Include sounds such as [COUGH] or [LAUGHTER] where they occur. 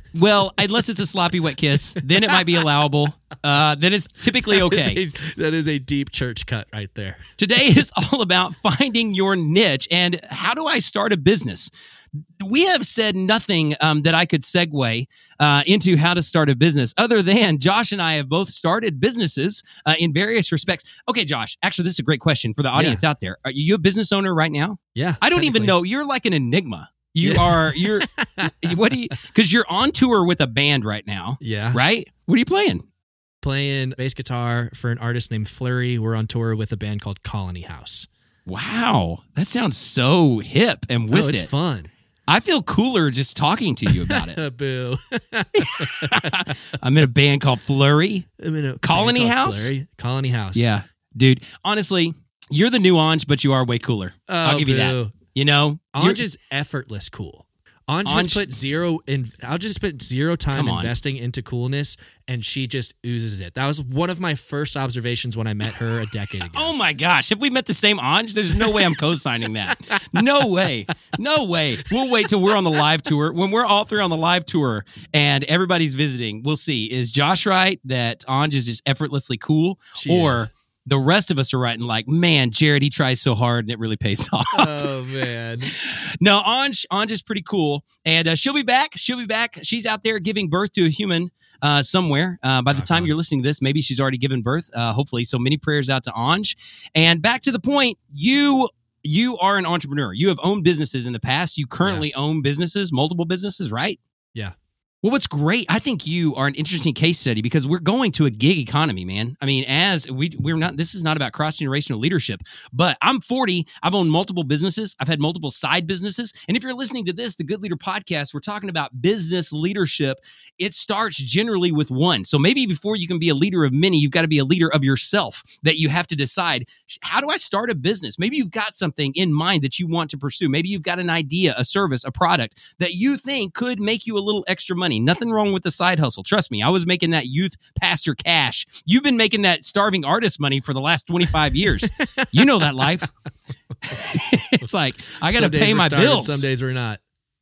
well, unless it's a [LAUGHS] sloppy wet kiss, then it might be allowable. Uh, then it's typically okay. That is a, that is a deep church cut right there. Today is all about finding your niche and how do I start a business? We have said nothing um, that I could segue uh, into how to start a business other than Josh and I have both started businesses uh, in various respects. Okay, Josh, actually, this is a great question for the audience out there. Are you a business owner right now? Yeah. I don't even know. You're like an enigma. You Yeah. are, you're, [LAUGHS] what do you, because you're on tour with a band right now, Yeah. right? What are you playing? Playing bass guitar for an artist named Flurry. We're on tour with a band called Colony House. Wow, that sounds so hip and with oh, it's it. fun. I feel cooler just talking to you about it. [LAUGHS] Boo. [LAUGHS] I'm in a band called Flurry. I'm in a Colony House? Flurry. Colony House. Yeah, dude. Honestly, you're the Anj, but you are way cooler. Oh, I'll give you that. You know, Anj is effortless cool. Anj, Anj- has put zero in. I'll just spent zero time investing into coolness, and she just oozes it. That was one of my first observations when I met her a decade ago. [LAUGHS] Oh my gosh! If we met the same Anj, there's no way I'm co-signing that. No way. No way. We'll wait till we're on the live tour. When we're all three on the live tour and everybody's visiting, we'll see. Is Josh right that Anj is just effortlessly cool, She or is. The rest of us are writing like, man, Jared, he tries so hard and it really pays [LAUGHS] off. Oh man. No, Anj, Anj is pretty cool, and uh, she'll be back. She'll be back. She's out there giving birth to a human uh, somewhere. Uh, by the Rock time you're listening to this, maybe she's already given birth. Uh, hopefully, so many prayers out to Anj. And back to the point, you you are an entrepreneur. You have owned businesses in the past. You currently own businesses, multiple businesses, right? Yeah. Well, what's great, I think you are an interesting case study because we're going to a gig economy, man. I mean, as we we're not this is not about cross generational leadership, but I'm 40. I've owned multiple businesses. I've had multiple side businesses. And if you're listening to this, the Good Leader podcast, we're talking about business leadership. It starts generally with one. So maybe before you can be a leader of many, you've got to be a leader of yourself that you have to decide how do I start a business? Maybe you've got something in mind that you want to pursue. Maybe you've got an idea, a service, a product that you think could make you a little extra money. Nothing wrong with the side hustle. Trust me, I was making that youth pastor cash. You've been making that starving artist money for the last 25 years. [LAUGHS] you know that life. [LAUGHS] it's like, I got to pay my starving, bills. Some days we're not.